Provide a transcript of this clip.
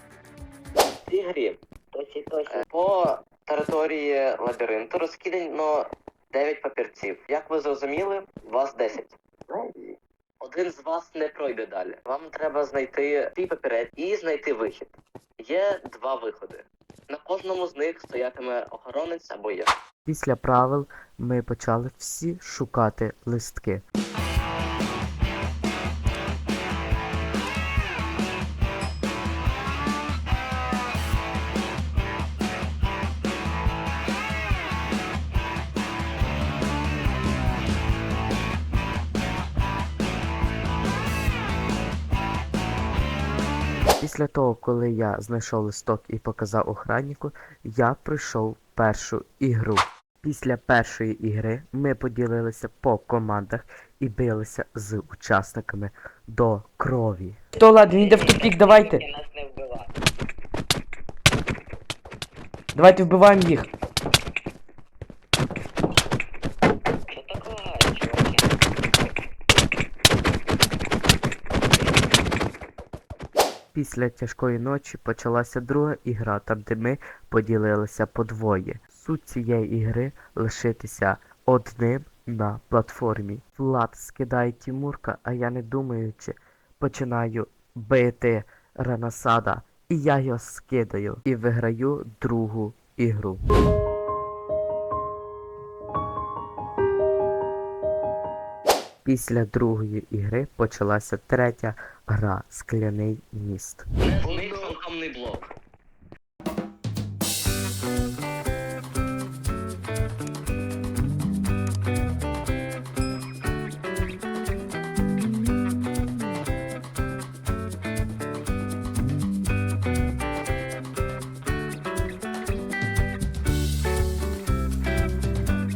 В цій грі по території лабіринту розкидано 9 папірців. Як ви зрозуміли, вас 10. Один з вас не пройде далі. Вам треба знайти свій папірець і знайти вихід. Є два виходи. На кожному з них стоятиме охоронець або я. Після правил ми почали всі шукати листки. Після того, коли я знайшов листок і показав охраннику, я пройшов першу ігру. Після першої ігри ми поділилися по командах і билися з учасниками до крові. Хто ладно, він йде в тупік, давайте. Нас не вбивати. Давайте вбиваємо їх. Що так лагає, чуваки? Після тяжкої ночі почалася друга ігра, там де ми поділилися подвоє. Суть цієї ігри лишитися одним на платформі. Влад скидає Тімурка, а я не думаючи, починаю бити Ренасада. І я його скидаю і виграю другу ігру. Після другої ігри почалася третя гра Скляний міст. У них блок.